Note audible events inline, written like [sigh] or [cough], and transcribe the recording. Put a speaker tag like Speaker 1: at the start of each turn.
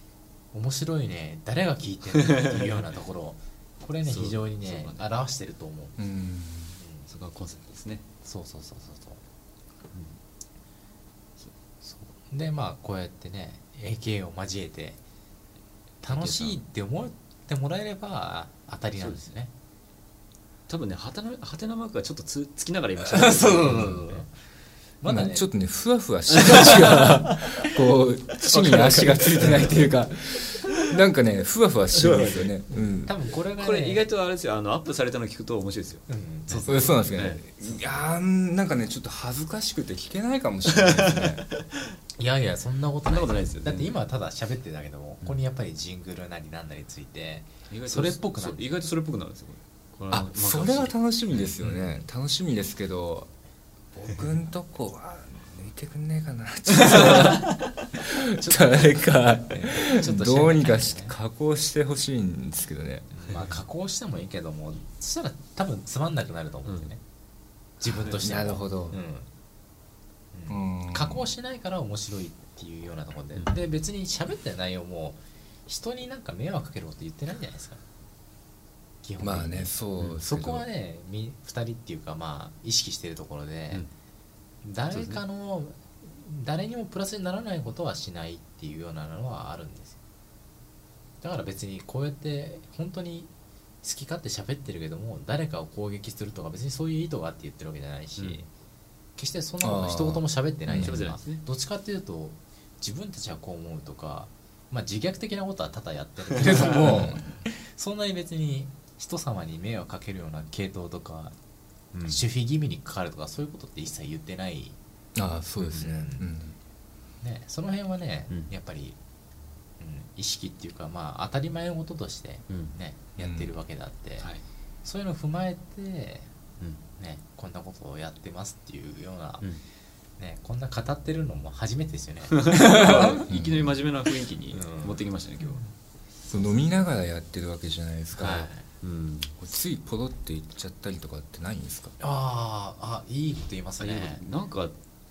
Speaker 1: 面白いね誰が聞いてるのっていうようなところ [laughs] これね非常にね
Speaker 2: ね。
Speaker 1: 表してると思う、
Speaker 3: うん。
Speaker 1: うん。
Speaker 2: そこがコンセプトですね。
Speaker 1: そうそうそうそうそう。そうでまあこうやってね AK を交えて楽しいって思ってもらえれば当たりなんですよね
Speaker 2: 多分ねはてなはてなマークがちょっとつつきながら言いましたね。[laughs]
Speaker 1: そうそうそうそう。まだね
Speaker 3: ちょっとねふわふわした足がこう地に足がついてないというか。なんかねふわふわしてるんですよね、うん、
Speaker 1: 多分これがね
Speaker 2: これ意外とあれですよ。あのアップされたの聞くと面白いですよ。
Speaker 1: うんそう
Speaker 3: そうそう。なんですけどね。
Speaker 2: ね。
Speaker 3: いやーなんかねちょっと恥ずかしくて聞けないかもしれないですね [laughs]
Speaker 1: いやいやそんなことない。
Speaker 2: そんなことないですよ
Speaker 1: だって今はただ喋ってるだけでも、ここにやっぱりジングルなりなんなりついてそれっぽくなる。
Speaker 2: 意外とそれっぽくなるんですよ
Speaker 3: あ
Speaker 2: ま
Speaker 3: それは楽しみですよね、楽しみ。ですけど僕んとこは抜いてくんねえかな。[laughs] ちょっと誰か
Speaker 1: ちょっと
Speaker 3: どうにかし
Speaker 1: ね
Speaker 3: 加工してほしいんですけどね。
Speaker 1: まあ加工してもいいけどもそしたら多分つまんなくなると思うんだよね、自分としても。
Speaker 3: なるほど。
Speaker 1: うん
Speaker 3: うん
Speaker 1: 加工しないから面白いっていうようなところで、
Speaker 2: うん。
Speaker 1: で別に喋ってる内容も人になんか迷惑かけること言ってないんじゃないですか。基本
Speaker 3: まあねそう
Speaker 1: そこはねみ2人っていうかまあ意識してるところで、
Speaker 2: うん。
Speaker 1: 誰かの、誰にもプラスにならないことはしないっていうようなのはあるんですよ。だから別にこうやって本当に好き勝手喋ってるけども誰かを攻撃するとか別にそういう意図があって言ってるわけじゃないし、
Speaker 2: うん
Speaker 1: 決してそんなこと一言も喋ってないじゃないですかどっちかっていうと自分たちはこう思うとか、まあ、自虐的なことは多々やってるけれどもそんなに別に人様に迷惑かけるような系統とか、
Speaker 2: うん。
Speaker 1: 守秘義務にかかるとかそういうことって一切言ってない、
Speaker 3: ああそうですね、
Speaker 1: う
Speaker 3: うん。
Speaker 1: ね、その辺はね、
Speaker 2: うん。
Speaker 1: やっぱり、うん、意識っていうかまあ当たり前のこととして、
Speaker 2: うん。
Speaker 1: ね、やってるわけであって、
Speaker 2: はい。
Speaker 1: そういうのを踏まえて、
Speaker 2: うん
Speaker 1: ね、こんなことをやってますっていうような、
Speaker 2: うん。
Speaker 1: ね、こんな語ってるのも初めてですよね。[laughs] [laughs]
Speaker 2: いきなり真面目な雰囲気に
Speaker 1: うん。
Speaker 2: 持ってきましたね今日。
Speaker 3: そう飲みながらやってるわけじゃないですか、
Speaker 1: はい。
Speaker 2: うん。
Speaker 3: ついポロって言っちゃったりとかってないんですか？
Speaker 1: あーあいいこと言いますね。
Speaker 2: と。なんか